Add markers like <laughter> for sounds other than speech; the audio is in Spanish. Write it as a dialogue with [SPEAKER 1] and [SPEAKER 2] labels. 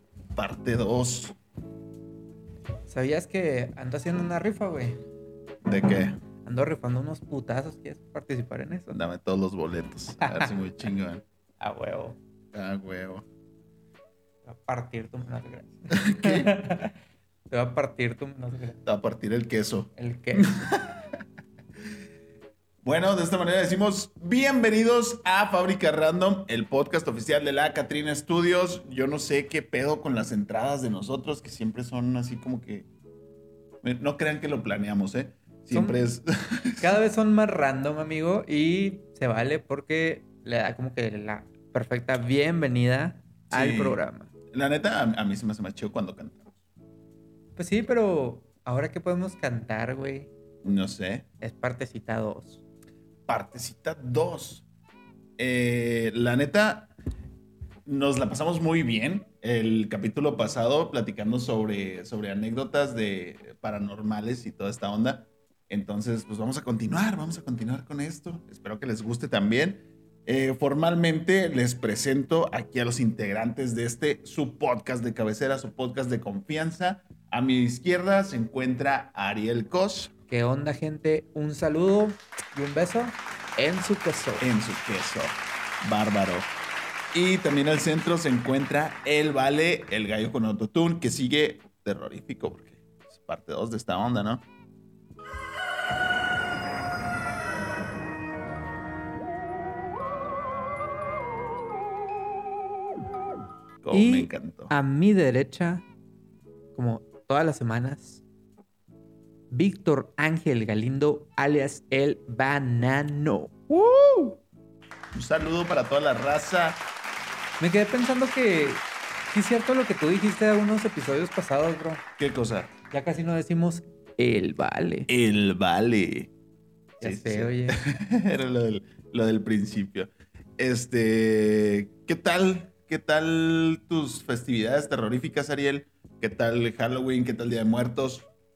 [SPEAKER 1] Parte 2.
[SPEAKER 2] ¿Sabías que ando haciendo una rifa, güey?
[SPEAKER 1] ¿De qué?
[SPEAKER 2] Ando rifando unos putazos. ¿Quieres participar en eso?
[SPEAKER 1] Dame todos los boletos. A ver si muy chingón. <laughs>
[SPEAKER 2] A huevo.
[SPEAKER 1] Ah, huevo.
[SPEAKER 2] Te va a partir tu menos gracia. <laughs> ¿Qué? <laughs> Te va a partir tu menos gracia.
[SPEAKER 1] A partir el queso.
[SPEAKER 2] El queso.
[SPEAKER 1] Bueno, de esta manera decimos bienvenidos a Fábrica Random, el podcast oficial de la Catrina Studios. Yo no sé qué pedo con las entradas de nosotros, que siempre son así como que... eh, No crean que lo planeamos, ¿eh? Siempre es... <laughs>
[SPEAKER 2] Cada vez son más random, amigo, y se vale porque le da como que la perfecta bienvenida al
[SPEAKER 1] Sí.
[SPEAKER 2] programa.
[SPEAKER 1] La neta, a, a mí se me hace más chido cuando cantamos.
[SPEAKER 2] Pues sí, pero ahora que podemos cantar, güey,
[SPEAKER 1] No sé.
[SPEAKER 2] es partecita 2.
[SPEAKER 1] Partecita 2. Eh, la neta, nos la pasamos muy bien el capítulo pasado platicando sobre, sobre anécdotas de paranormales y toda esta onda. Entonces, pues vamos a continuar, vamos a continuar con esto. Espero que les guste también. Eh, formalmente les presento aquí a los integrantes de este su podcast de cabecera, su podcast de confianza. A mi izquierda se encuentra Ariel Cos
[SPEAKER 2] ¿Qué onda, gente? Un saludo y un beso en su queso.
[SPEAKER 1] en su queso. Bárbaro. Y también al centro se encuentra El Vale, el gallo con autotune, que sigue terrorífico, porque es parte 2 de esta onda, ¿no? Como
[SPEAKER 2] Y-
[SPEAKER 1] me encantó.
[SPEAKER 2] A mi derecha, como todas las semanas, Víctor Ángel Galindo, alias el banano.
[SPEAKER 1] Un saludo para toda la raza.
[SPEAKER 2] Me quedé pensando que sí es cierto lo que tú dijiste de unos episodios pasados, bro.
[SPEAKER 1] ¿Qué cosa?
[SPEAKER 2] Ya casi no decimos el vale.
[SPEAKER 1] El Vale.
[SPEAKER 2] Ya
[SPEAKER 1] Sí, sí,
[SPEAKER 2] sé,
[SPEAKER 1] sí.
[SPEAKER 2] oye.
[SPEAKER 1] <laughs> Era lo del, lo del principio. Este, ¿qué tal? ¿Qué tal tus festividades terroríficas, Ariel? ¿Qué tal Halloween? ¿Qué tal Día de Muertos?